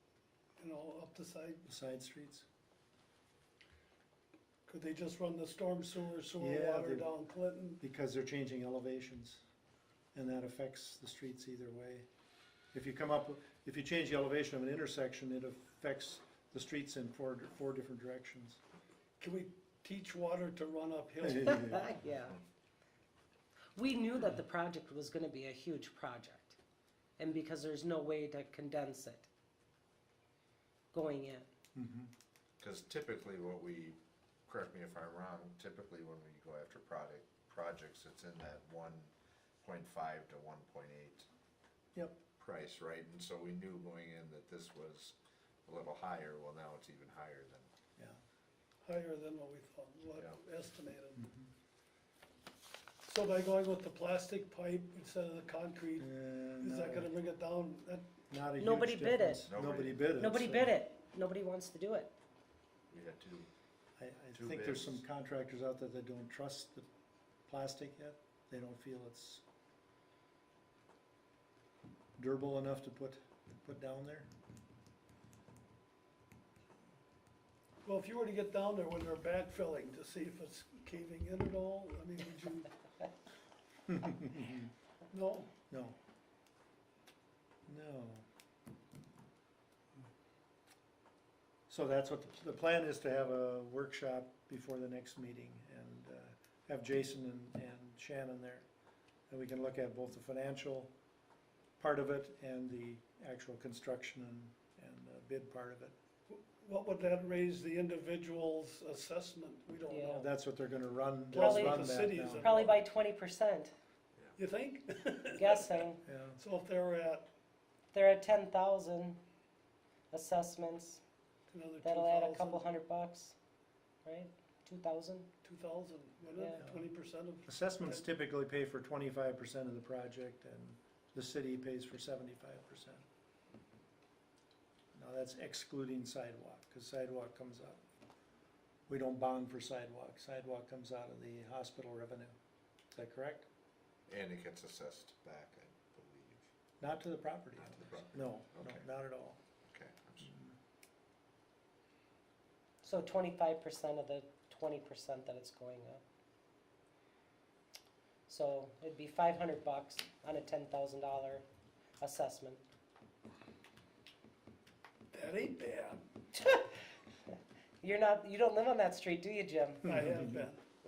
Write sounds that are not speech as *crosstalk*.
you know, up the side, The side streets? could they just run the storm sewer, sewer Yeah, water they- down Clinton? Because they're changing elevations, and that affects the streets either way. If you come up, if you change the elevation of an intersection, it affects the streets in four, four different directions. Can we teach water to run *laughs* uphill? Yeah, *laughs* Yeah. We knew that the project was gonna be a huge project, and because there's no way to condense it going in. mhm. Because typically what we, correct me if I'm wrong, typically when we go after product, projects, it's in that one point five to one point eight Yep, price, right? And so we knew going in that this was a little higher, well, now it's even higher than, Yeah. higher than what we thought, what Yeah. estimated. Mm-hmm. So by going with the plastic pipe instead of the concrete, And is that not a- gonna bring it down? That, Not a huge Nobody bid it. difference. Nobody Nobody- bid it. Nobody so bid it, nobody wants to do it. we had two. I, I Two think there's some bids. contractors out there that don't trust the plastic yet, they don't feel it's durable enough to put, put down there. well, if you were to get down there when they're backfilling to see if it's caving in at all, I mean, would *laughs* you? No, No. No. So that's what, the, the plan is to have a workshop before the next meeting and, uh, have Jason and, and Shannon there. And we can look at both the financial part of it and the actual construction and, and uh, bid part of it. what would that raise the individual's assessment? We don't Yeah. know. That's what they're gonna run, Well, just the run that cities now. are- Probably by twenty percent, You think? guessing. Yeah, So if they were at There are ten thousand assessments, another two that'll add a couple thousand, hundred bucks, right? Two thousand? two thousand, wouldn't it? Yeah. Twenty percent of, assessments typically pay for twenty-five percent of the project and the city pays for seventy-five percent. Now, that's excluding sidewalk, cause sidewalk comes out, we don't bond for sidewalk, sidewalk comes out of the hospital revenue, is that correct? And it gets assessed back, I believe, Not to the property, not to the owners. property. no, no, Okay. not at all. Okay, I'm Mm. s- So twenty-five percent of the twenty percent that it's going up. So it'd be five hundred bucks on a ten thousand dollar assessment. that ain't bad. You're not, you don't live on that street, do you, Jim? I *laughs* have been.